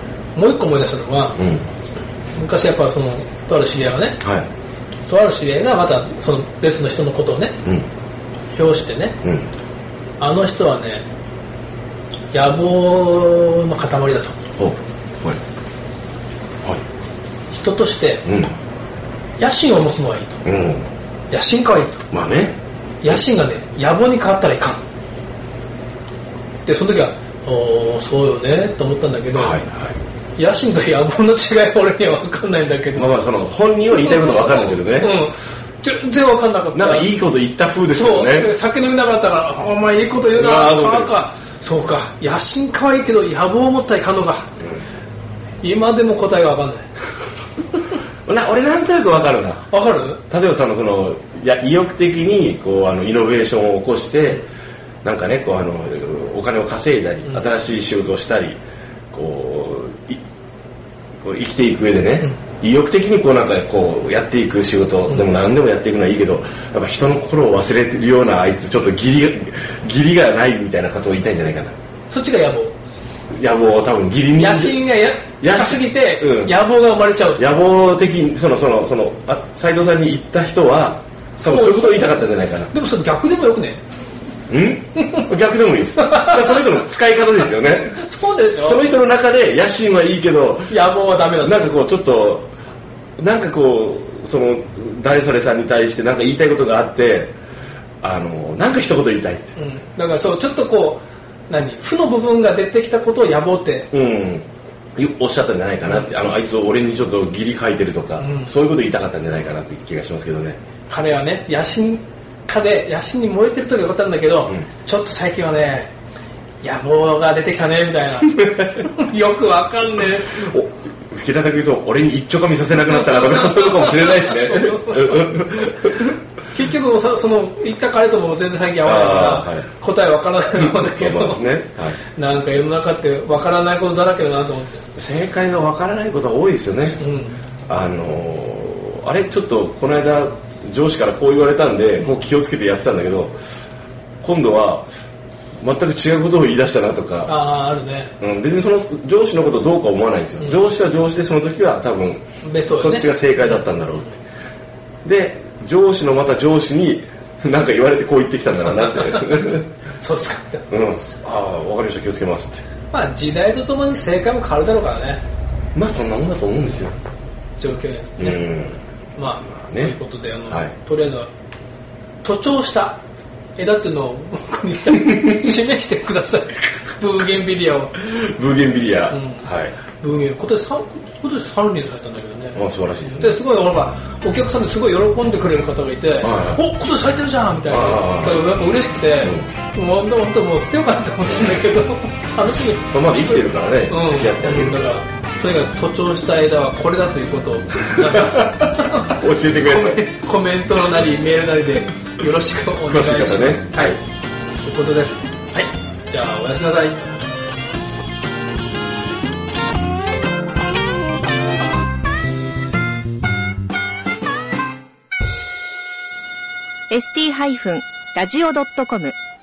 もう一個思い出したのは、うん昔やっぱそのとある知り合いがねはいとある知り合いがまたその別の人のことをねうん表してねうんあの人はね野望の塊だとほうはいは人としていうん野心を持つのはいいとうん、野心家はいいとまあね、野心がね野望に変わったらいかんでその時はおーそうよねと思ったんだけど、はいは野心と野望の違いは俺には分かんないんだけい、ど、まあまあその本人は言いたいことは分かるんですけどね、うん、全然分かんなかったなんかいいこと言った風ですそよう、ね、酒飲みながらだからあ「お前いいこと言ううなわ」ーそうそうだよかそうか野心可愛いけど野望を持ったいかんのか、今でも答えが分かんないな俺なんとなく分かるな、分かる例えばそのそのいや意欲的にこうあのイノベーションを起こして、なんかねこうあのお金を稼いだり、新しい仕事をしたり、こういこう生きていく上でね、意欲的にこうなんかこうやっていく仕事でも何でもやっていくのはいいけど、やっぱ人の心を忘れてるようなあいつちょっと義理が義理がないみたいなことを言いたいんじゃないかなそっちが野望いやもう多分義理に野心がや野心高すぎて、うん野望が生まれちゃう野望的にそのそのそのあ斉藤さんに言った人は多分そういうことを言いたかったんじゃないかなでもそれ逆でもよくねうん逆でもいい ですだからその人の使い方ですよねそうでしょその人の中で野心はいいけど野望はダメだなんかこうちょっとなんかこうその誰それさんに対してなんか言いたいことがあってあのなんか一言言いたいってうん、だからそうちょっとこう何負の部分が出てきたことを野望ってうんおっしゃったんじゃないかなって、あのあいつを俺にちょっと義理書いてるとか、うんそういうこと言いたかったんじゃないかなって気がしますけどね彼はね野心家で野心に燃えてる時はよかったんだけど、うんちょっと最近はね野望が出てきたねみたいな よくわかんねえお平たく言うと俺に一丁かみさせなくなったらとかそういうのかもしれないしねそうそうそう結局もうそその言った彼とも全然最近合わないあかーら、はい答えわからないもんだけど、まあまあねはいなんか世の中ってわからないことだらけだなと思って、正解がわからないことが多いですよね、うん、あのーあれちょっとこの間上司からこう言われたんでもう気をつけてやってたんだけど今度は全く違うことを言い出したなとかああーあるねうん、別にその上司のことどうか思わないんですよ、上司は上司でその時は多分ベストだそよっねちが正解だったんだろうってで上司のまた上司に 何か言われてこう言ってきたんだろうな って、そうっすかうん、ああ分かりました気をつけますってまあ時代とともに正解も変わるだろうからねまあそんなもんだと思うんですよ、状況によってうね、んまあ、ねということであの、はいとりあえずは徒長した枝っていうのを 僕に示してくださいブーゲンビディアをブーゲンビリア、うんはいブーゲン今年三今年三輪されたんだけどね、まあ素晴らしいですでねすごいなんかお客さんですごい喜んでくれる方がいて、はいお今年咲いてるじゃんみたいな、あーだからやっぱ嬉しくて、もう本当本当もう捨てようかなって思ってんだけど 楽しみまあまだ生きてるからね、うん、付き合ってあげるだからとにかく徒長した枝はこれだということを皆さん教えてくコれメコメてントなりメールなりでよろしくお願詳いししいま方すねはいということですはいじゃあおやすみなさい ST-radio.com